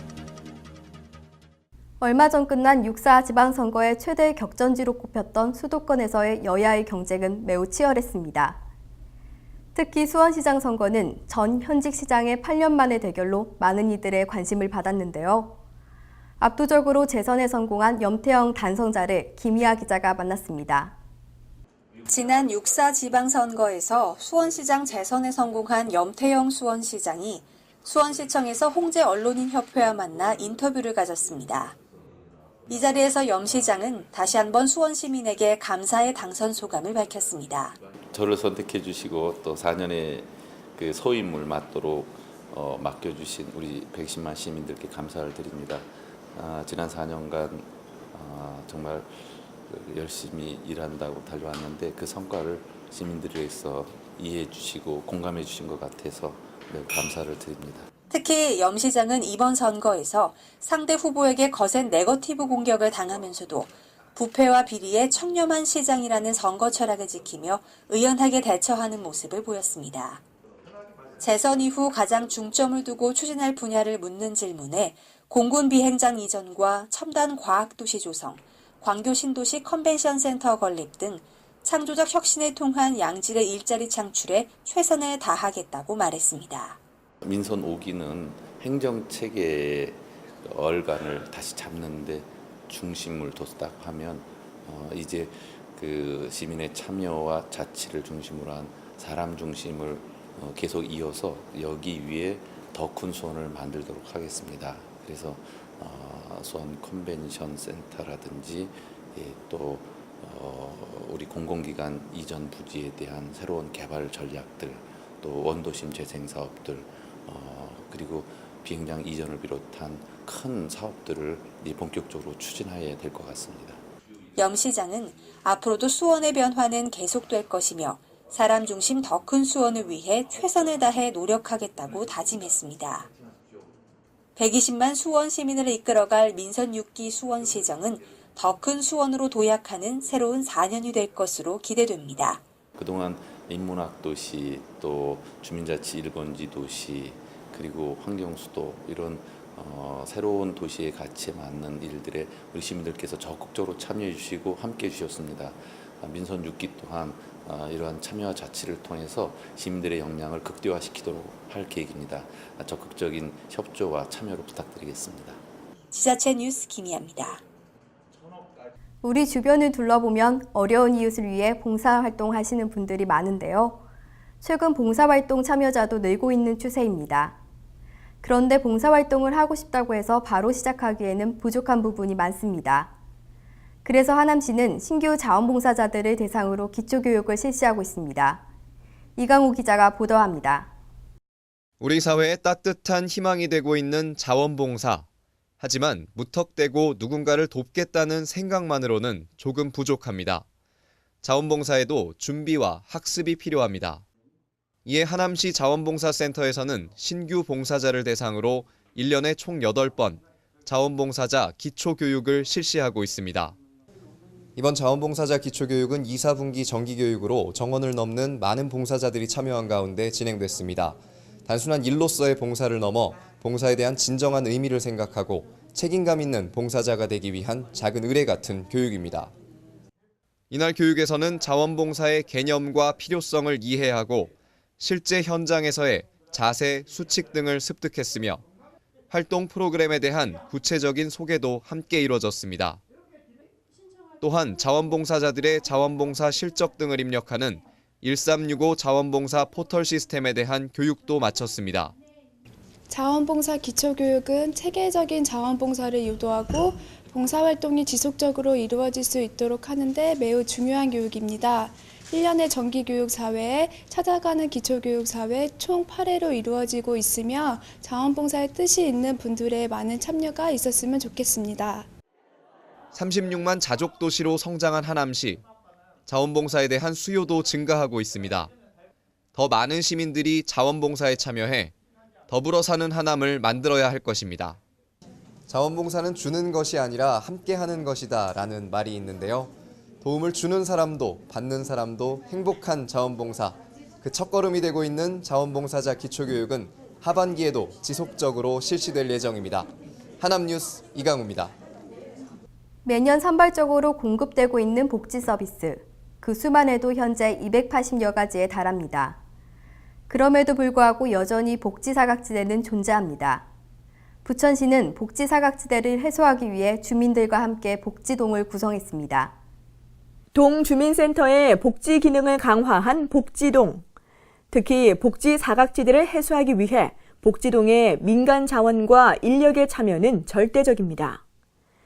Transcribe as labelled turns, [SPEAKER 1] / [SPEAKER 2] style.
[SPEAKER 1] 얼마 전 끝난 6.4 지방선거의 최대 격전지로 꼽혔던 수도권에서의 여야의 경쟁은 매우 치열했습니다. 특히 수원시장 선거는 전 현직 시장의 8년 만의 대결로 많은 이들의 관심을 받았는데요. 압도적으로 재선에 성공한 염태영 단성자를 김희아 기자가 만났습니다.
[SPEAKER 2] 지난 6.4 지방선거에서 수원시장 재선에 성공한 염태영 수원시장이 수원시청에서 홍제 언론인협회와 만나 인터뷰를 가졌습니다. 이 자리에서 염 시장은 다시 한번 수원 시민에게 감사의 당선 소감을 밝혔습니다.
[SPEAKER 3] 저를 선택해 주시고 또 4년의 그 소임을 맡도록 어, 맡겨주신 우리 110만 시민들께 감사를 드립니다. 아, 지난 4년간 아, 정말 그 열심히 일한다고 달려왔는데 그 성과를 시민들에게서 이해해 주시고 공감해 주신 것 같아서 매우 감사를 드립니다.
[SPEAKER 2] 특히 염 시장은 이번 선거에서 상대 후보에게 거센 네거티브 공격을 당하면서도 부패와 비리의 청렴한 시장이라는 선거 철학을 지키며 의연하게 대처하는 모습을 보였습니다. 재선 이후 가장 중점을 두고 추진할 분야를 묻는 질문에 공군 비행장 이전과 첨단 과학 도시 조성, 광교 신도시 컨벤션 센터 건립 등 창조적 혁신을 통한 양질의 일자리 창출에 최선을 다하겠다고 말했습니다.
[SPEAKER 3] 민선 5기는 행정 체계 얼간을 다시 잡는데 중심을 뒀다고 하면 어, 이제 그 시민의 참여와 자치를 중심으로 한 사람 중심을 어, 계속 이어서 여기 위에 더 큰 수원을 만들도록 하겠습니다. 그래서 어, 수원 컨벤션 센터라든지 예, 또 어, 우리 공공기관 이전 부지에 대한 새로운 개발 전략들, 또 원도심 재생 사업들, 어, 그리고 비행장 이전을 비롯한 큰 사업들을 본격적으로 추진해야 될 것 같습니다.
[SPEAKER 2] 염 시장은 앞으로도 수원의 변화는 계속될 것이며 사람 중심 더 큰 수원을 위해 최선을 다해 노력하겠다고 다짐했습니다. 120만 수원 시민을 이끌어갈 민선 6기 수원시정은 더 큰 수원으로 도약하는 새로운 4년이 될 것으로 기대됩니다.
[SPEAKER 3] 그동안 인문학 도시 또 주민자치 일본지 도시 그리고 환경수도 이런 어, 새로운 도시의 가치에 맞는 일들에 우리 시민들께서 적극적으로 참여해 주시고 함께 해 주셨습니다. 아, 민선 6기 또한 아, 이러한 참여와 자치를 통해서 시민들의 역량을 극대화시키도록 할 계획입니다. 아, 적극적인 협조와 참여를 부탁드리겠습니다.
[SPEAKER 2] 지자체 뉴스 김희아입니다.
[SPEAKER 1] 우리 주변을 둘러보면 어려운 이웃을 위해 봉사활동 하시는 분들이 많은데요. 최근 봉사활동 참여자도 늘고 있는 추세입니다. 그런데 봉사활동을 하고 싶다고 해서 바로 시작하기에는 부족한 부분이 많습니다. 그래서 하남시는 신규 자원봉사자들을 대상으로 기초교육을 실시하고 있습니다. 이강우 기자가 보도합니다.
[SPEAKER 4] 우리 사회에 따뜻한 희망이 되고 있는 자원봉사. 하지만 무턱대고 누군가를 돕겠다는 생각만으로는 조금 부족합니다. 자원봉사에도 준비와 학습이 필요합니다. 이에 하남시 자원봉사센터에서는 신규 봉사자를 대상으로 1년에 총 8번 자원봉사자 기초교육을 실시하고 있습니다. 이번 자원봉사자 기초교육은 2, 4분기 정기교육으로 정원을 넘는 많은 봉사자들이 참여한 가운데 진행됐습니다. 단순한 일로서의 봉사를 넘어 봉사에 대한 진정한 의미를 생각하고 책임감 있는 봉사자가 되기 위한 작은 의뢰 같은 교육입니다. 이날 교육에서는 자원봉사의 개념과 필요성을 이해하고 실제 현장에서의 자세, 수칙 등을 습득했으며 활동 프로그램에 대한 구체적인 소개도 함께 이뤄졌습니다. 또한 자원봉사자들의 자원봉사 실적 등을 입력하는 1365 자원봉사 포털 시스템에 대한 교육도 마쳤습니다.
[SPEAKER 5] 자원봉사 기초교육은 체계적인 자원봉사를 유도하고 봉사활동이 지속적으로 이루어질 수 있도록 하는데 매우 중요한 교육입니다. 1년의 정기교육 사회에 찾아가는 기초교육 사회 총 8회로 이루어지고 있으며 자원봉사에 뜻이 있는 분들의 많은 참여가 있었으면 좋겠습니다.
[SPEAKER 4] 36만 자족 도시로 성장한 하남시. 자원봉사에 대한 수요도 증가하고 있습니다. 더 많은 시민들이 자원봉사에 참여해 더불어 사는 하남을 만들어야 할 것입니다. 자원봉사는 주는 것이 아니라 함께 하는 것이다 라는 말이 있는데요. 도움을 주는 사람도 받는 사람도 행복한 자원봉사. 그 첫걸음이 되고 있는 자원봉사자 기초교육은 하반기에도 지속적으로 실시될 예정입니다. 하남뉴스 이강우입니다.
[SPEAKER 1] 매년 산발적으로 공급되고 있는 복지 서비스. 그 수만 해도 현재 280여 가지에 달합니다. 그럼에도 불구하고 여전히 복지 사각지대는 존재합니다. 부천시는 복지 사각지대를 해소하기 위해 주민들과 함께 복지동을 구성했습니다.
[SPEAKER 6] 동주민센터의 복지 기능을 강화한 복지동. 특히 복지 사각지대를 해소하기 위해 복지동의 민간 자원과 인력의 참여는 절대적입니다.